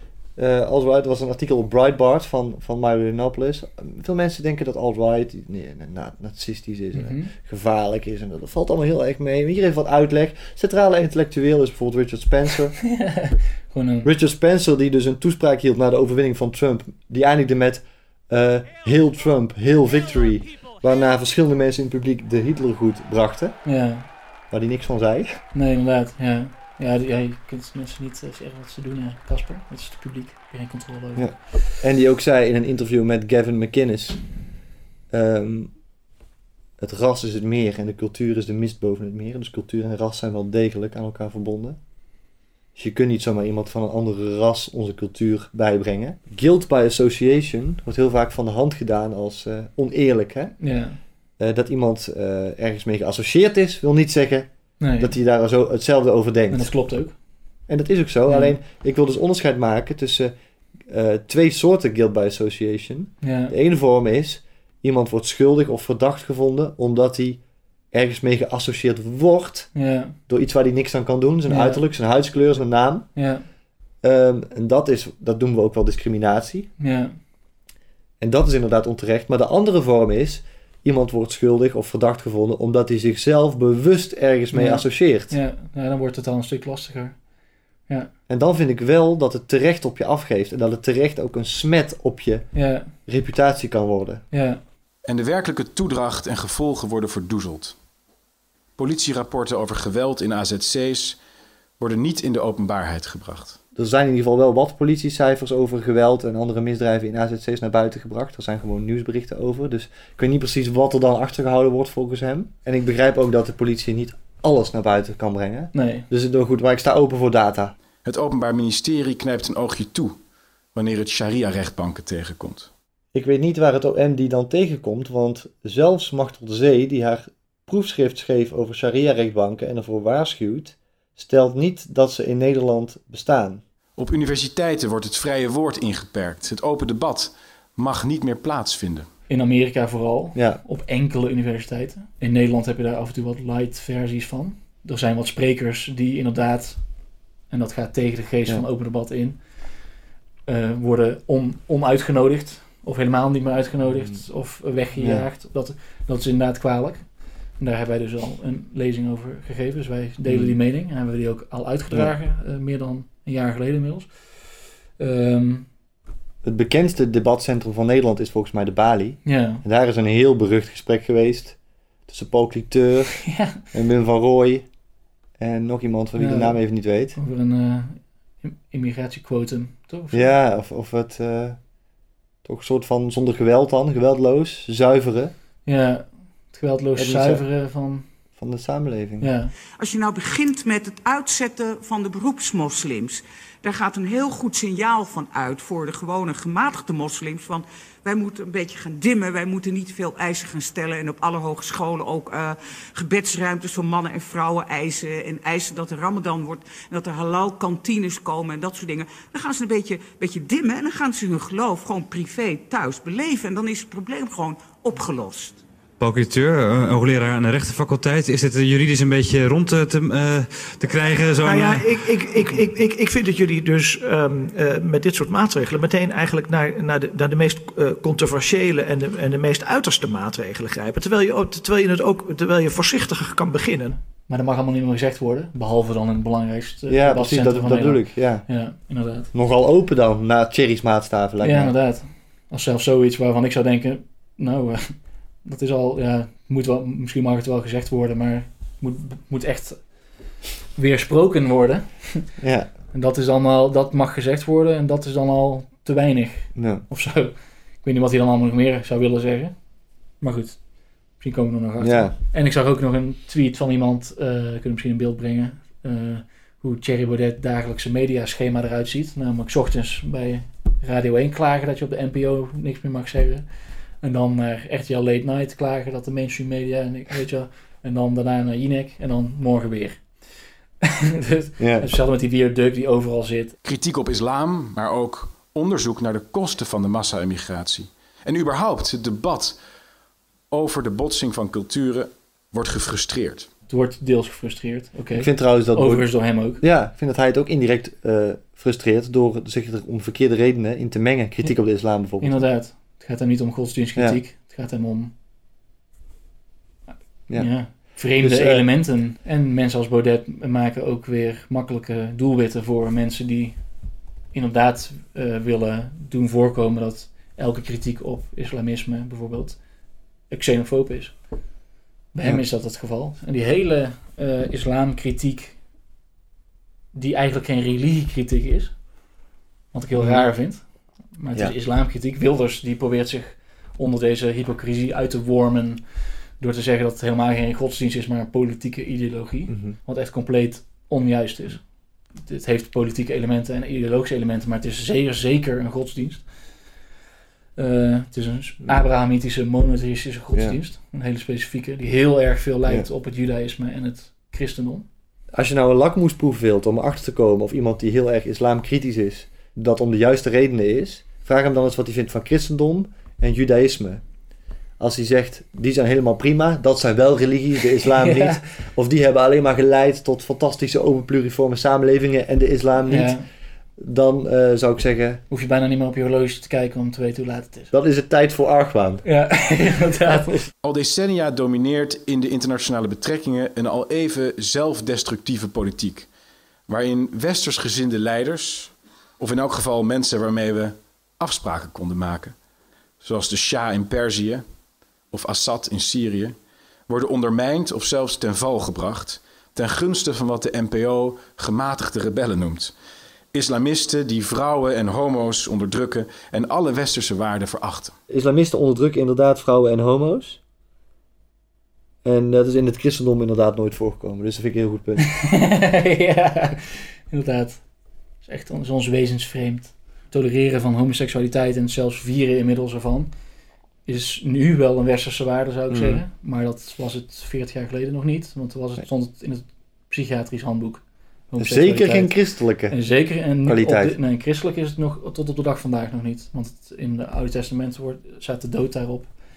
Eh, alt-right was een artikel op Breitbart van, van Yiannopoulos. Veel mensen denken dat alt-right nee, na- nazistisch is en Mhm. gevaarlijk is. En dat valt allemaal heel erg mee. Maar hier even wat uitleg. Centrale intellectueel is bijvoorbeeld Richard Spencer. Gewoon een... Richard Spencer die dus een toespraak hield na de overwinning van Trump. Die eindigde met eh Hail Trump, Hail Victory. Waarna verschillende mensen in het publiek de Hitlergoed brachten. Ja, Waar hij niks van zei. nee, inderdaad. Ja. Ja, ja, je kunt mensen niet eh, zeggen wat ze doen, ja. Casper, het is het publiek. Heb geen controle over. Ja. En die ook zei in een interview met Gavin McInnes. ehm, het ras is het meer en de cultuur is de mist boven het meer. Dus cultuur en ras zijn wel degelijk aan elkaar verbonden. Dus je kunt niet zomaar iemand van een andere ras onze cultuur bijbrengen. Guilt by association wordt heel vaak van de hand gedaan als eh, oneerlijk. Hè? Ja. Eh, dat iemand ergens mee geassocieerd is, wil niet zeggen Nee. dat hij daar zo hetzelfde over denkt. En dat klopt ook. En dat is ook zo. Ja. Alleen, ik wil dus onderscheid maken tussen eh, twee soorten guilt by association. Ja. De ene vorm is, iemand wordt schuldig of verdacht gevonden omdat hij ergens mee geassocieerd wordt Ja. door iets waar hij niks aan kan doen. Zijn uiterlijk, zijn huidskleur, zijn naam. Ja. Ehm, en dat, is, dat doen we ook wel discriminatie. Ja. En dat is inderdaad onterecht. Maar de andere vorm is, iemand wordt schuldig of verdacht gevonden omdat hij zichzelf bewust ergens mee Ja. associeert. Ja. ja, dan wordt het al een stuk lastiger. Ja. En dan vind ik wel dat het terecht op je afgeeft. En dat het terecht ook een smet op je Ja. reputatie kan worden. Ja. En de werkelijke toedracht en gevolgen worden verdoezeld. Politierapporten over geweld in AZC's worden niet in de openbaarheid gebracht. Er zijn in ieder geval wel wat politiecijfers over geweld en andere misdrijven in AZC's naar buiten gebracht. Er zijn gewoon nieuwsberichten over. Dus ik weet niet precies wat er dan achtergehouden wordt volgens hem. En ik begrijp ook dat de politie niet alles naar buiten kan brengen. Nee. Dus het is goed, maar ik sta open voor data. Het Openbaar Ministerie knijpt een oogje toe wanneer het sharia-rechtbanken tegenkomt. Ik weet niet waar het OM die dan tegenkomt, want zelfs Machtel de Zee, die haar proefschrift schreef over sharia-rechtbanken en ervoor waarschuwt, stelt niet dat ze in Nederland bestaan. Op universiteiten wordt het vrije woord ingeperkt. Het open debat mag niet meer plaatsvinden. In Amerika vooral, Ja. op enkele universiteiten. In Nederland heb je daar af en toe wat light versies van. Er zijn wat sprekers die inderdaad, en dat gaat tegen de geest Ja. van open debat in, eh, worden on, onuitgenodigd. Of helemaal niet meer uitgenodigd of weggejaagd. Dat, dat is inderdaad kwalijk. En daar hebben wij dus al een lezing over gegeven. Dus wij delen Mm. die mening. En hebben we die ook al uitgedragen, eh, meer dan een jaar geleden inmiddels. Ehm, Het bekendste debatcentrum van Nederland is volgens mij de Bali. ja. En daar is een heel berucht gesprek geweest tussen Paul Cliteur ja, en Wim van Rooij en nog iemand van wie de naam even niet weet. over een eh, im- immigratiequotum, toch? Ja, of, of het eh, toch een soort van zonder geweld dan, geweldloos, zuiveren Ja, het geweldloos zuiveren van... van de samenleving. Ja, Als je nou begint met het uitzetten van de beroepsmoslims, daar gaat een heel goed signaal van uit voor de gewone gematigde moslims. Van wij moeten een beetje gaan dimmen, wij moeten niet veel eisen gaan stellen. En op alle hogescholen ook eh, gebedsruimtes voor mannen en vrouwen eisen. En eisen dat er ramadan wordt en dat er halal kantines komen en dat soort dingen. Dan gaan ze een beetje, beetje dimmen en dan gaan ze hun geloof gewoon privé thuis beleven. En dan is het probleem gewoon opgelost. Paul Cliteur, een hoogleraar aan de rechtenfaculteit. Is het juridisch een beetje rond te, te, eh, te krijgen? Zo'n, Nou ja, eh, ik, ik, ik, ik, ik, ik vind dat jullie dus ehm, eh, met dit soort maatregelen meteen eigenlijk naar, naar, de, naar de meest eh, controversiële en de, en de meest uiterste maatregelen grijpen. Terwijl je, ook, terwijl je het ook terwijl je voorzichtiger kan beginnen. maar dat mag allemaal niet meer gezegd worden. Behalve dan in het belangrijkste Ja, precies, dat, dat bedoel ik. Ja. Ja, inderdaad. Nogal open dan, na Thierry's maatstaven lijkt Ja, me. inderdaad. Als zelfs zoiets waarvan ik zou denken... Nou, eh, dat is al... Ja, moet wel, misschien mag het wel gezegd worden, maar... Het moet, moet echt weersproken worden. Ja. En dat is dan al... Dat mag gezegd worden en dat is dan al te weinig. Ja. Of zo. Ik weet niet wat hij dan allemaal nog meer zou willen zeggen. Maar goed. Misschien komen we er nog achter. Ja. En ik zag ook nog een tweet van iemand, eh kunnen we misschien in beeld brengen, eh, hoe Thierry Baudet dagelijkse mediaschema eruit ziet. Namelijk 's ochtends bij Radio 1 klagen dat je op de NPO niks meer mag zeggen. En dan naar RTL Late Night klagen dat de mainstream media, en ik- weet je. En dan daarna naar Jinek en dan morgen weer. dus, en Hetzelfde met die Weird die overal zit. Kritiek op islam, maar ook onderzoek naar de kosten van de massa-immigratie. En überhaupt het debat over de botsing van culturen wordt gefrustreerd. Het wordt deels gefrustreerd. Oké. Ik vind trouwens dat... Overigens door hem ook. Ja, ik vind dat hij het ook indirect eh, frustreert door zich er om verkeerde redenen in te mengen. Kritiek op de islam bijvoorbeeld. Inderdaad. Het gaat hem niet om godsdienstkritiek. Het gaat hem om Ja. ja. vreemde Dus, eh, elementen. En mensen als Baudet maken ook weer makkelijke doelwitten voor mensen die inderdaad eh, willen doen voorkomen dat elke kritiek op islamisme bijvoorbeeld xenofoob is. Bij hem is dat het geval. En die hele eh, islamkritiek, die eigenlijk geen religiekritiek is, wat ik heel Mhm. raar vind. Maar het Ja. is islamkritiek. Wilders die probeert zich onder deze hypocrisie uit te wormen door te zeggen dat het helemaal geen godsdienst is, maar een politieke ideologie. Mhm. Wat echt compleet onjuist is. Het heeft politieke elementen en ideologische elementen, maar het is zeer zeker een godsdienst. Eh, het is een Abrahamitische, monotheïstische godsdienst. Een hele specifieke, die heel erg veel lijkt Ja. op het judaïsme en het christendom. Als je nou een lakmoesproef wilt om erachter te komen of iemand die heel erg islamkritisch is, dat om de juiste redenen is, vraag hem dan eens wat hij vindt van christendom en judaïsme. Als hij zegt, die zijn helemaal prima, dat zijn wel religies, de islam Ja. niet. Of die hebben alleen maar geleid tot fantastische open pluriforme samenlevingen en de islam niet. Ja. Dan eh, zou ik zeggen, Hoef je bijna niet meer op je horloge te kijken om te weten hoe laat het is. dan is het tijd voor argwaan. Ja, inderdaad. Al decennia domineert in de internationale betrekkingen een al even zelfdestructieve politiek. Waarin westersgezinde leiders, of in elk geval mensen waarmee we afspraken konden maken, zoals de Shah in Perzië of Assad in Syrië, worden ondermijnd of zelfs ten val gebracht ten gunste van wat de NPO gematigde rebellen noemt. Islamisten die vrouwen en homo's onderdrukken en alle westerse waarden verachten. Islamisten onderdrukken inderdaad vrouwen en homo's. En dat is in het christendom inderdaad nooit voorgekomen. Dus dat vind ik een heel goed punt. ja, inderdaad. Is echt ons, ons wezensvreemd. Tolereren van homoseksualiteit en zelfs vieren inmiddels ervan... is nu wel een westerse waarde, zou ik Mhm. zeggen. Maar dat was het 40 jaar geleden nog niet. Want toen was het, stond het in het psychiatrisch handboek. Zeker geen christelijke En zeker en niet kwaliteit. De, nee, christelijk is het nog tot op de dag vandaag nog niet. Want het, in het Oude Testament wordt, staat de dood daarop.